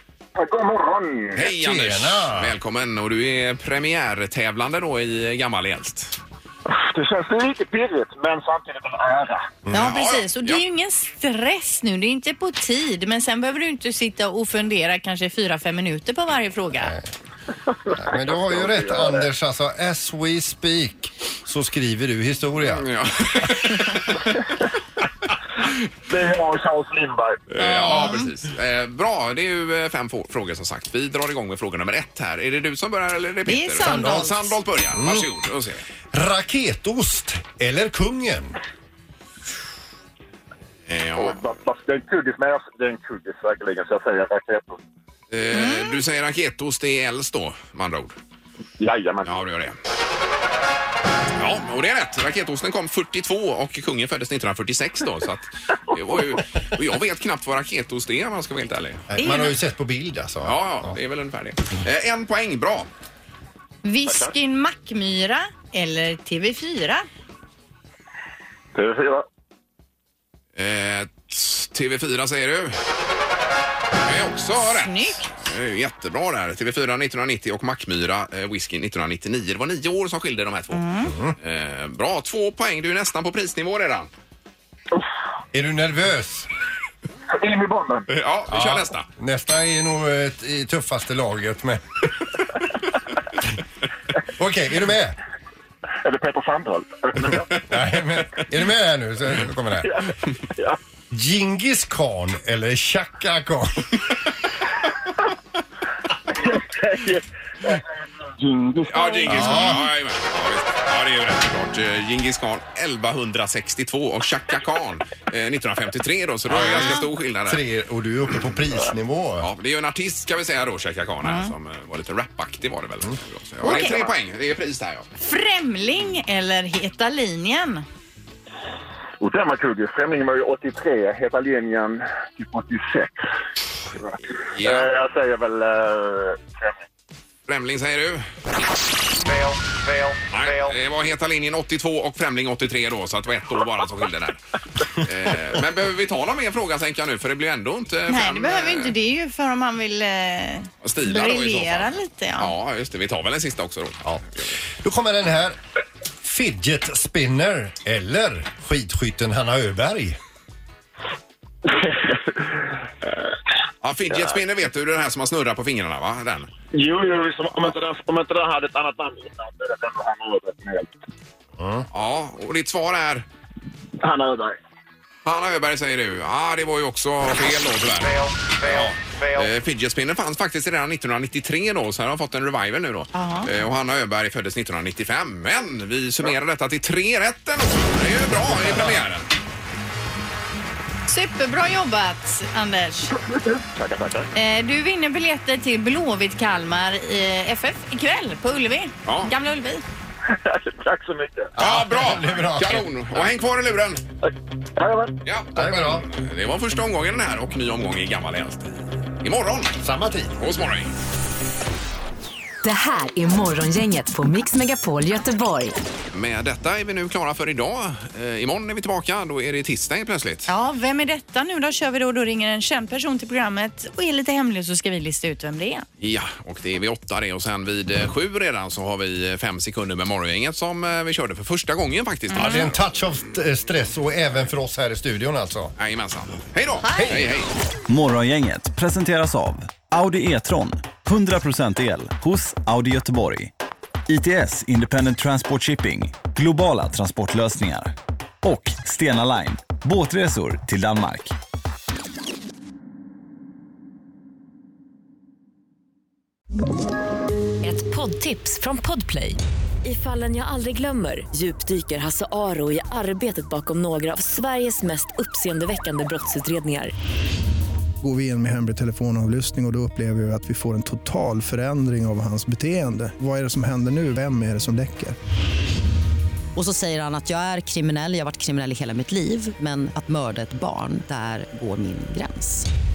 God morgon! Hej Tjena. Anders! Välkommen! Och du är premiärtävlande då i Gammal i äldst. Det känns lite pirrigt, men samtidigt en ära. Ja, precis. Och det är Mm. Ja. ju ingen stress nu. Det är inte på tid. Men sen behöver du inte sitta och fundera kanske fyra fem minuter på varje fråga. Men du har ju rätt Anders, alltså as we speak så skriver du historia. Ja. Det är Charles Lindberg. Eh, ja, precis. Eh, Bra, det är ju eh, fem få- frågor som sagt. Vi drar igång med fråga nummer ett här. Är det du som börjar eller är det Peter? är Sandholt. Sandholt börjar. Varsågod. Då ser vi. Raketost eller kungen? Eh, Ja. Det är en kuggis, men jag- det är en kuggis verkligen, så jag säger raketer. Eh, Mm. Du säger raketost, det är äldst då med andra ord. Jajamän. Ja, du gör det. Ja, och det är rätt. Raketosten kom 42 och kungen föddes 1946 då. Så att det var ju, och jag vet knappt vad raketost är om man ska vara helt ärlig. Eh, Man har ju sett på bild alltså. Ja, ja, det är väl ungefär det. Eh, En poäng, bra. Viskin Mackmyra eller TV4? TV4. Eh, t- TV4 säger du. Det är också rätt. Snyggt! Det är ju Jättebra där. TV4 1990 och Mackmyra eh, Whisky 1999. Det var nio år som skilde de här två. Mm. Eh, bra, två poäng. Du är nästan på prisnivå redan. Är du nervös? In i bomben. Eh, Ja, vi kör nästa. Nästa är nog ett, i tuffaste laget med. Okej, är du med? Eller Peter Sandholt. Nej, men, är du med här nu? Så kommer det här. ja. Genghis khan eller Chaka khan? Djingis. Ja, Djingis Khan. Ja. jajamän. Ja, visst. ja, det är ju rätt såklart. Eh, Djingis Khan 1162 och Chaka Khan eh, 1953 då, så det var ju ganska stor skillnad där. Tre, och du är uppe på prisnivå. Ja, det är ju en artist ska vi säga då, Chaka Khan här, som eh, var lite rapaktig var det väl. Ja, det är Mm. Okej. tre poäng, det är pris där ja. Främling eller Heta linjen? Och den var kuggis. Främlingen var ju 83, Heta linjen typ 86. Eh, ja. Jag säger väl... eh, Främling. Främling säger du? Fel, fel, Nej, det var Heta linjen 82 och Främling 83 då, så att det var ett år bara som skilde där. Eh, Men behöver vi ta någon mer fråga tänker jag nu, för det blir ändå inte Nej, fem, det behöver vi eh, inte. Det är ju för om man vill eh, stilar då i så briljera fall. lite. Ja. Ja, just det. Vi tar väl en sista också då. Ja. Då kommer den här. Fidget spinner eller skidskytten Hanna Öberg? Ja, fidget spinner vet du, det är den här som man snurrar på fingrarna va? Den. Jo, jo, som- om inte den- om inte den hade ett annat namn innan så är det den han har övat med hjälp. Ja, och ditt svar är? Han har övat. Hanna Öberg säger du. Ja, det var ju också fel då tyvärr. fel, Eh, Fidget spinner fanns faktiskt redan 1993 då, så här har fått en revival nu då. Ja. Eh, och Hanna Öberg föddes 1995. Men vi summerar detta till tre rätten också. Det är ju bra i premiären. Superbra jobbat, Anders. Tackar, tackar. Eh, Du vinner biljetter till Blåvitt Kalmar eh, FF ikväll på Ullevi. Ja. Gamla Ullevi. Tack så mycket. Ja, bra! det är bra. Kanon! Och häng kvar i luren. Jajamän. Ja, Det är bra. det var första omgången den här och ny omgång i gammal äldst. Imorgon Samma tid. hos Morgon. Det här är Morgongänget på Mix Megapol Göteborg. Med detta är vi nu klara för idag. Eh, imorgon är vi tillbaka. Då är det tisdag helt plötsligt. Ja, vem är detta nu då? Kör vi då. Då ringer en känd person till programmet och är lite hemlig så ska vi lista ut vem det är. Ja, och det är vid åtta det och sen vid eh, sju redan så har vi eh, fem sekunder med morgongänget som eh, vi körde för första gången faktiskt. Ja, det är en touch av st- eh, stress och även för oss här i studion alltså. Jajamensan. Hej då! hej! hej. Morgongänget presenteras av Audi E-tron. 100% el hos Audi Göteborg. ITS Independent Transport Shipping. Globala transportlösningar. Och Stena Line. Båtresor till Danmark. Ett poddtips från Podplay. I fallen jag aldrig glömmer djupdyker Hasse Aro i arbetet bakom några av Sveriges mest uppseendeväckande brottsutredningar. Går vi in med hemlig telefonavlyssning och, och då upplever vi att vi får en total förändring av hans beteende. Vad är det som händer nu? Vem är det som läcker? Och så säger han att jag är kriminell, jag har varit kriminell i hela mitt liv men att mörda ett barn, där går min gräns.